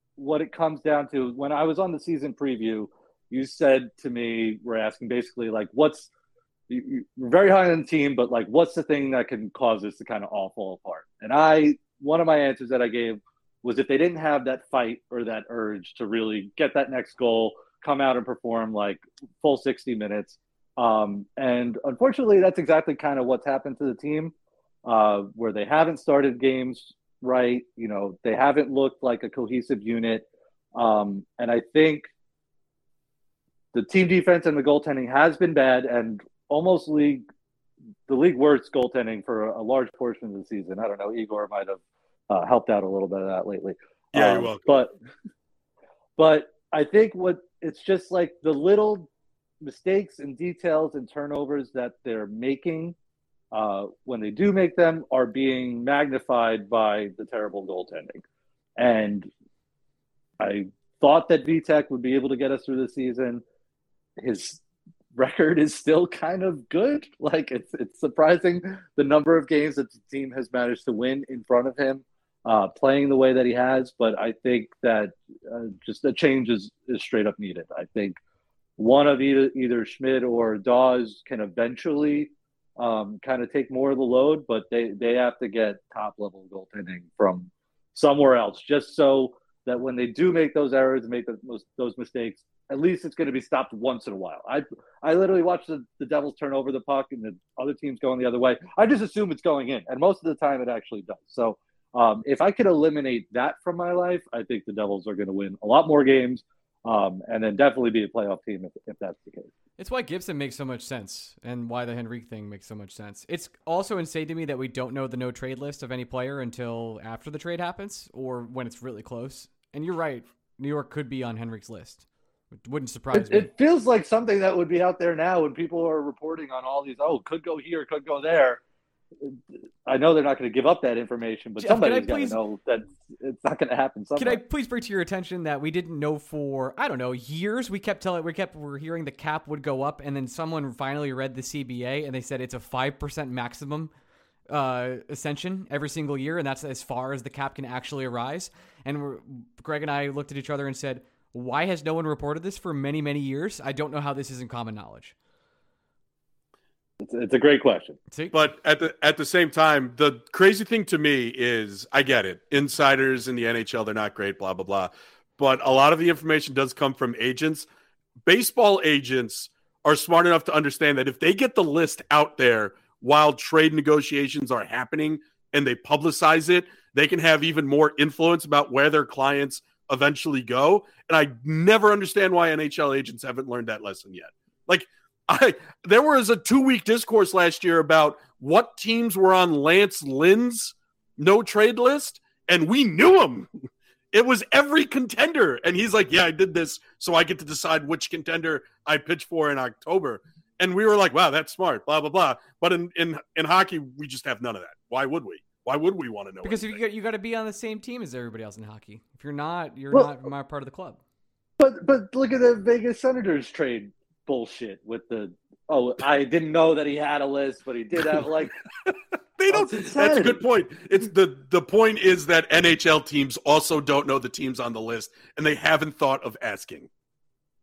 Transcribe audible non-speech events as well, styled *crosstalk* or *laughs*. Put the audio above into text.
what it comes down to when I was on the season preview, you said to me, we're asking basically like, what's you, are very high on the team, but like, what's the thing that can cause this to kind of all fall apart? And I, one of my answers that I gave was if they didn't have that fight or that urge to really get that next goal, come out and perform like full 60 minutes. Um, and unfortunately, that's exactly kind of what's happened to the team, uh, where they haven't started games right. You know, they haven't looked like a cohesive unit. Um, and I think the team defense and the goaltending has been bad and almost league the league worst goaltending for a, a large portion of the season. I don't know. Igor might have uh, helped out a little bit of that lately. Yeah, Um, you're welcome. But but I think what it's just like the little mistakes and details and turnovers that they're making uh, when they do make them are being magnified by the terrible goaltending. And I thought that Vitek would be able to get us through the season. His record is still kind of good. *laughs* Like it's it's surprising the number of games that the team has managed to win in front of him, uh, playing the way that he has. But I think that uh, just a change is, is straight up needed. I think one of either either Schmid or Daws can eventually um, kind of take more of the load, but they they have to get top level goaltending from somewhere else, just so that when they do make those errors and make those, those mistakes, at least it's going to be stopped once in a while. I I literally watch the, the Devils turn over the puck and the other team's going the other way. I just assume it's going in, and most of the time it actually does. So um, if I could eliminate that from my life, I think the Devils are going to win a lot more games, um, and then definitely be a playoff team if, if that's the case. It's why Gibson makes so much sense and why the Henrique thing makes so much sense. It's also insane to me that we don't know the no trade list of any player until after the trade happens or when it's really close. And you're right, New York could be on Henrique's list. It wouldn't surprise It, me. it feels like something that would be out there now when people are reporting on all these. Oh, could go here, could go there. I know they're not going to give up that information, but Jeff, can I somebody's got to know that it's not going to happen. Somewhere. Can I please bring to your attention that we didn't know for I don't know years? We kept telling we kept we're hearing the cap would go up, and then someone finally read the CBA and they said it's a five percent maximum uh, ascension every single year, and that's as far as the cap can actually arise. And we're, Greg and I looked at each other and said, "Why has no one reported this for many many years? I don't know how this isn't common knowledge." It's, it's a great question. See, But at the at the same time, the crazy thing to me is I get it. Insiders in the NHL, they're not great, blah blah blah. But a lot of the information does come from agents. Baseball agents are smart enough to understand that if they get the list out there while trade negotiations are happening and they publicize it, they can have even more influence about where their clients eventually go. And I never understand why NHL agents haven't learned that lesson yet. Like *laughs* I there was a two week discourse last year about what teams were on Lance Lynn's no trade list, and we knew him. *laughs* It was every contender, and he's like, "Yeah, I did this, so I get to decide which contender I pitch for in October." And we were like, "Wow, that's smart." Blah blah blah. But in in in hockey, we just have none of that. Why would we? Why would we want to know? because if anything? you got you got to be on the same team as everybody else in hockey. If you're not, you're Well- not not part of the club. But but look at the Vegas Senators trade bullshit with the. Oh, I didn't know that he had a list, but he did have like. *laughs* They don't. That's That's a good point. It's the the point is that NHL teams also don't know the teams on the list, and they haven't thought of asking.